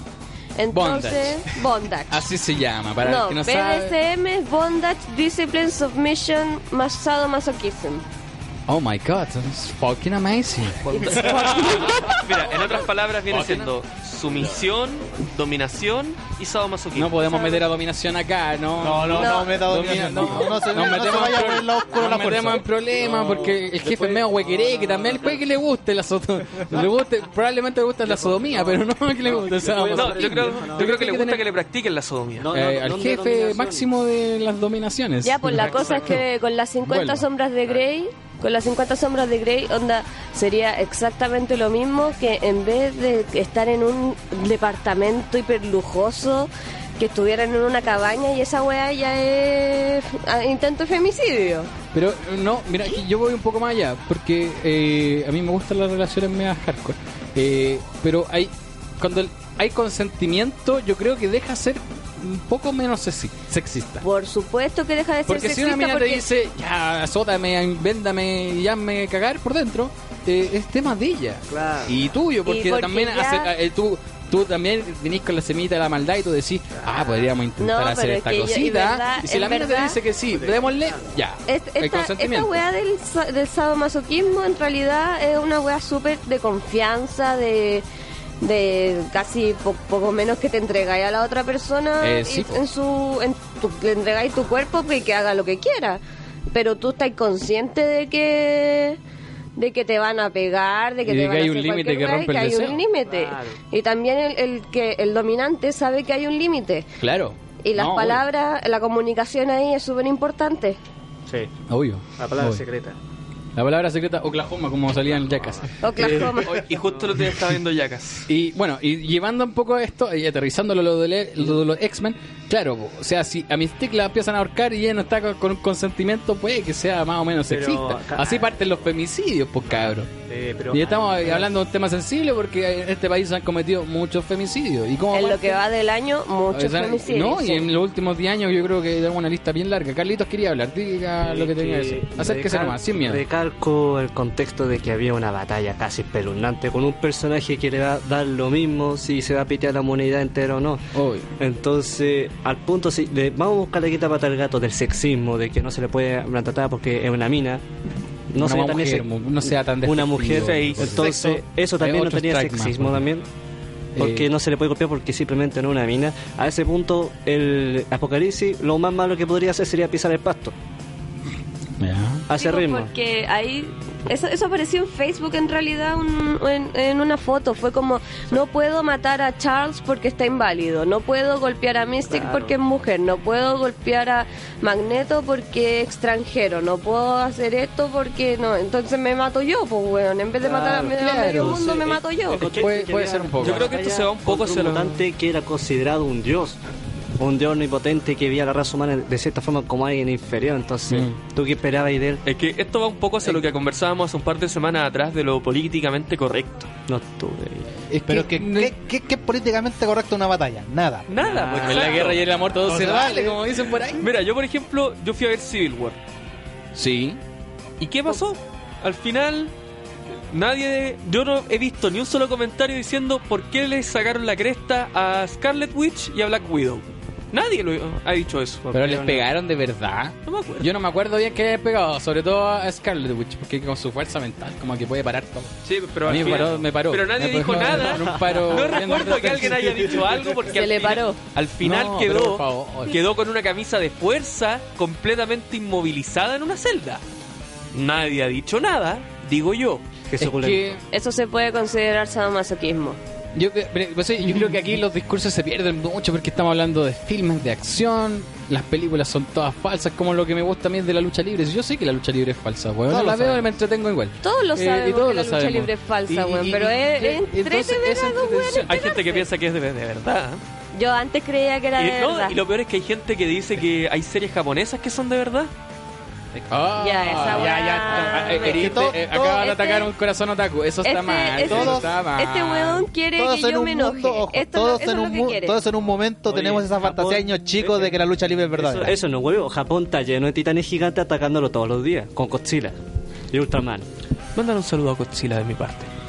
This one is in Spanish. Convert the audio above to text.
Entonces, bondage. Así se llama, Ah, para el no, que no sabe. BDSM es Bondage, Discipline, Submission, mas- Sadomasochism. Oh my god, that's fucking amazing. Mira, en otras palabras viene siendo sumisión, dominación y sadomasoquismo. No podemos meter a dominación acá, no. No, no, no, No. me he dado Domina- no, no, no, se, nos no se metemos vaya en por el lado oscuro pro- de la Nos metemos fuerza. en problemas porque el jefe es medio huequeré, que también puede que le guste la sodomía. Probablemente le gusta la sodomía, pero no que le guste. o sea, vamos a- No, yo creo, yo creo que le gusta tener- que le practiquen la sodomía. No, no, eh, no, al no, jefe dominación. máximo de las dominaciones. Ya, pues la cosa es que con las 50 Vuelva. Ah. sombras de Grey, con las 50 sombras de Grey, onda, sería exactamente lo mismo que en vez de estar en un departamento hiper lujoso, que estuvieran en una cabaña y esa weá ya es ah, intento de femicidio. Pero eh, no, mira, aquí yo voy un poco más allá, porque eh, a mí me gustan las relaciones medias hardcore. Eh, pero hay cuando el- hay consentimiento, yo creo que deja ser un poco menos sexi- sexista. Por supuesto que deja de ser Porque si una sexista mina te porque- dice, ya, azótame, véndame y hazme cagar por dentro, eh, es tema de ella. Claro. Y tuyo, porque, Y porque también ya- hace- eh, tú, tú también venís con la semillita de la maldad y tú decís, ah, podríamos intentar No, hacer pero es esta que yo- en cosita. verdad- y si la en mina te verdad- dice que sí, démosle, ya. Es- el Esta, esta consentimiento. weá del, sa- del sadomasoquismo en realidad es una weá súper de confianza, de, de casi po- poco menos que te entregáis a la otra persona Eh, y- sí, po. en su, en tu- le entregáis tu cuerpo y que haga lo que quiera. Pero tú estás consciente de que de que te van a pegar, de que Y te de van que hay a un hacer límite cualquier que weá y rompe que el hay deseo. un límite. Claro. Y también el, el que el dominante sabe que hay un límite. Claro. Y las No, palabras, la comunicación ahí es súper importante. Sí, Obvio. la palabra Obvio. secreta. La palabra secreta Oklahoma, como salían yacas. Oklahoma. Eh, Oye, Y justo lo te estaba viendo Yacas. Y bueno, y llevando un poco esto y aterrizándolo lo de le- lo de los X-Men, claro, po, o sea, si a Mystique la empiezan a ahorcar y ella no está con, con un consentimiento, puede que sea más o menos Pero, sexista. ca- Así parten los femicidios, pues cabros. Eh, pero, Y estamos eh, hablando de un tema sensible porque en este país se han cometido muchos femicidios. ¿Y cómo En lo parte? que va del año, muchos O sea, femicidios. No, y sí. en los últimos 10 años yo creo que tengo una lista bien larga. Carlitos quería hablar, diga Ah, lo que tenía que decir. Acérquese recal- nomás, sin miedo. Recalco el contexto de que había una batalla casi espeluznante con un personaje que le va a dar lo mismo si se va a pitear la humanidad entera o no. Obvio. Entonces, al punto, si le- vamos a buscar la quita para el gato del sexismo, de que no se le puede maltratar porque es una mina. No Una sería tan mujer, ese- mu- no sea tan Una despectivo. mujer. Sí, Entonces, perfecto. eso también Hay no otro tenía strike más, sexismo por también. porque Eh, no se le puede golpear porque simplemente no es una mina. A ese punto, el apocalipsis, lo más malo que podría hacer sería pisar el pasto, Ya. a ese Digo, ritmo. Porque ahí. Eso, eso apareció en Facebook en realidad un- en, en una foto. Fue como: no puedo matar a Charles porque está inválido. No puedo golpear a Mystic Claro. porque es mujer. No puedo golpear a Magneto porque es extranjero. No puedo hacer esto porque no. Entonces me mato yo, pues, weón. En vez de matar a, Claro. me- a medio mundo, me mato yo. Puede- puede ser un poco. Yo creo que esto se va un poco hacia hacia un lo- mutante que era considerado un dios. Un dios omnipotente que veía a la raza humana de cierta forma como alguien inferior. Entonces, Mm. ¿tú qué esperabas de él? Es que esto va un poco hacia lo que conversábamos hace un par de semanas atrás de lo políticamente correcto. No estuve. Es Pero es que, no- ¿qué, qué, qué es políticamente correcto una batalla? Nada. Nada, pues, En la exacto. guerra y el amor todo No se se vale, vale. como dicen por ahí. Mira, yo por ejemplo, yo fui a ver Civil War. Sí. ¿Y qué pasó? Al final, nadie. Yo no he visto ni un solo comentario diciendo por qué le sacaron la cresta a Scarlet Witch y a Black Widow. Nadie lo ha dicho eso. Pero les pegaron de verdad. No me acuerdo. Yo no me acuerdo bien que les pegado, sobre todo a Scarlet Witch, porque con su fuerza mental, como que puede parar todo. Sí, pero a mí al me final- paró, me paró. Pero nadie Me dijo paró, nada. me paró un paro no bien recuerdo que brutal. alguien haya dicho algo porque Se al le final- paró. Al final No, pero por quedó favor. quedó con una camisa de fuerza completamente inmovilizada en una celda. Nadie ha dicho nada, digo yo. Qué Es que- suculento. Eso se puede considerar sadomasoquismo. Yo, cre- pero, pues, sí, yo creo que aquí los discursos se pierden mucho porque estamos hablando de filmes de acción, las películas son todas falsas, como lo que me gusta a mí es de la lucha libre. Yo sé que la lucha libre es falsa, weón. Todos la veo y lo sabemos. me entretengo igual. Todos lo Eh, y sabemos todos que lo la lucha sabemos. libre es falsa, Y- weón. y- Pero y- es, y- es entonces, entrete ver es a dos weones entretención. Hay gente que piensa que es de, de verdad. pelear. Yo antes creía que era Y, de no, verdad. y lo peor es que hay gente que dice que hay series japonesas que son de verdad. Ah, Ya, esa weá- ya, ya. Eh, Es Ah, que heriste, todo- eh, todo- acaban de este- atacar a un corazón otaku. Eso está Este- mal. este- eso está mal. Este weón quiere que yo me enoje. ojo, Esto todos, es lo, eso en es un lo mu- que quiere. todos en un momento Oye, tenemos esa Japón- fantasía de años chicos de que la lucha libre es Eso, verdadera. eso no, huevo. Japón está lleno de titanes gigantes atacándolo todos los días, con Godzilla y Ultraman. Mándale un saludo a Godzilla de mi parte.